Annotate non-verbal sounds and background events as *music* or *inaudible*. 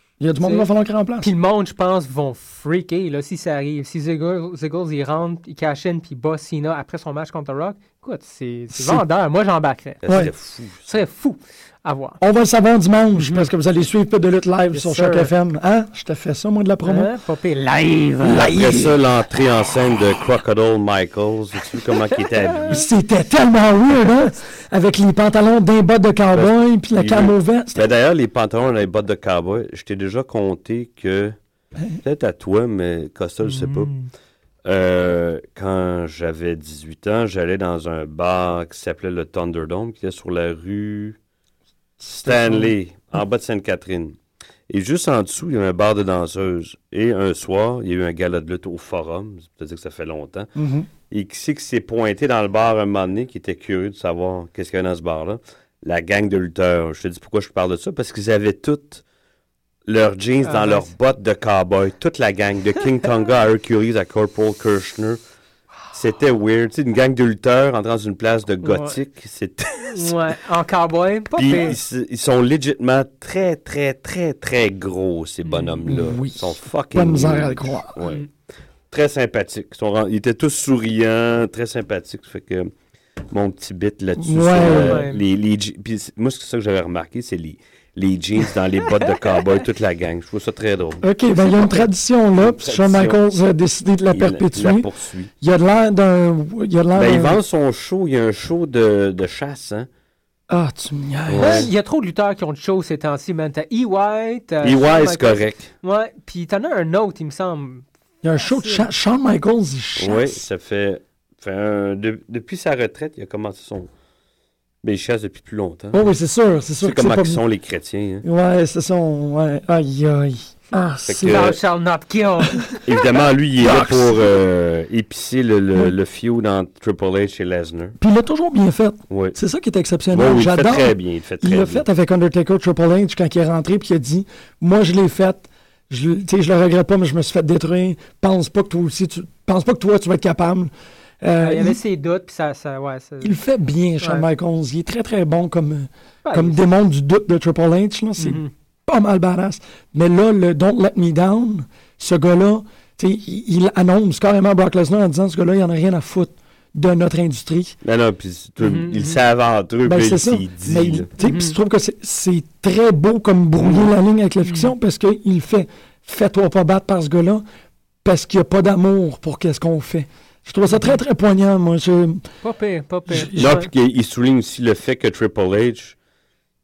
Il y a du monde qui va falloir qu'il remplace. Puis le monde, je pense, vont freaker là, si ça arrive. Si Ziggles, Ziggles il rentre, il cash in, puis bat Cena après son match contre The Rock, écoute, c'est c'est C'est- vendeur. Moi, j'embarquerais. Ça serait Ouais. fou. Ce serait fou à voir. On va le savoir dimanche parce que vous allez suivre Peu de lutte live Mhm. Yes, sur sir. chaque FM. Hein? Je te fais ça, moi, de la promo. Hein? Pas pire. Live! Après ça, l'entrée en scène de Crocodile Michaels. As-tu vu comment il était habillé? C'était tellement weird, *laughs* hein? Avec les pantalons d'un bas de cowboy puis la il- camo verte. C'était- *laughs* Ben, D'ailleurs, les pantalons et les bottes de cowboy, je t'ai déjà compté que, peut-être à toi, mais Costa, je sais pas. Euh, quand j'avais 18 ans, j'allais dans un bar qui s'appelait le Thunderdome, qui était sur la rue Stanley, en bas de Sainte-Catherine. Et juste en dessous, il y avait un bar de danseuses. Et un soir, il y a eu un gala de lutte au Forum, c'est-à-dire que ça fait longtemps. Et qui c'est qui s'est pointé dans le bar un moment donné, qui était curieux de savoir qu'est-ce qu'il y avait dans ce bar-là? La gang de lutteurs. Je te dis pourquoi je parle de ça, parce qu'ils avaient toutes leurs jeans dans Ah, nice. leurs bottes de cowboy. Toute la gang, de King Tonga *laughs* à Hercules à Corporal Kirchner. C'était weird. Tu sais, une gang de lutteurs entrant dans une place de gothique. C'était. Ouais, en cowboy, pas Puis pire. *laughs* ils, se- ils sont légitimement très, très, très, très gros, ces bonhommes-là. Oui. Ils sont fucking. Pas de misère à le huge. croire. Ouais. Très sympathiques. Ils, sont ren- ils étaient tous souriants, très sympathiques. Fait que mon petit bit là-dessus. Ouais. sur, euh, Ouais. les, les je- puis c'est- moi, c'est ça que j'avais remarqué c'est les, les jeans dans les bottes de cowboy, toute la gang. Je trouve ça très drôle. OK, ben il y a une tradition là, puis Shawn tradition. Michaels a décidé de la Ah, Il la- la perpétuer. poursuit. Il y a de l'air d'un... Il y a de l'air Ben, ils d'un- vendent son show. Il y a un show de, de chasse, hein. Ah, tu me niaises. Ouais, Euh, Il y a trop de lutteurs qui ont de show ces temps-ci, man. T'as E-White. Euh, t'as E. EY, Shawn c'est Michaels. correct. Ouais, puis t'en as un autre, il me semble. Il y a un show de cha- Shawn Michaels, il Oui, chasse. ça fait. fait un- de- depuis sa retraite, il a commencé son. Ben, il chasse depuis plus longtemps. Oh, oui, c'est sûr, c'est c'est sûr que c'est comment pas... qu'ils sont les chrétiens. hein. Ouais, c'est son... Ouais, aïe, aïe. Ah, Fait c'est... que- Thou Euh, shall not kill. Évidemment, lui, il est là pour euh, épicer le, le, Mm. le feud dans Triple H et Lesnar. Puis il l'a toujours bien fait. Oui. C'est ça qui est Ouais, exceptionnel. oui, il le fait J'adore. très bien. Il le fait très Il bien. l'a fait avec Undertaker Triple H quand il est rentré puis il a dit Moi je l'ai fait, je, le- tu sais, je le regrette pas, mais je me suis fait détruire. Pense pas que toi aussi tu pense pas que toi tu vas être capable. Euh, Ah, il y il, avait ses doutes, puis ça. ça, ouais, ça... il le fait bien, Shawn Ouais. Michaels. Il est très très bon comme, euh, Ouais, comme il- Mhm. démon du doute de Triple H. là. C'est pas mal badass. Mais là, le Don't Let Me Down, ce gars-là, tu sais, il, il annonce carrément Brock Lesnar en disant ce gars-là, il en a rien à foutre de notre industrie. Non, non, puis c'est tout- ils le savent entre eux, Mm-hmm, Ben, puis c'est ça. il Mais, dit. là. il- tu sais, puis je trouve que c'est- c'est très beau comme brouiller la ligne avec la fiction parce qu'il fait fais-toi pas battre par ce gars-là parce qu'il n'y a pas d'amour pour qu'est-ce qu'on fait. Je trouve ça très, très poignant, moi. Je- Pas pire, pas pire. Mm-hmm. Non, puis qu'il- il souligne aussi le fait que Triple H,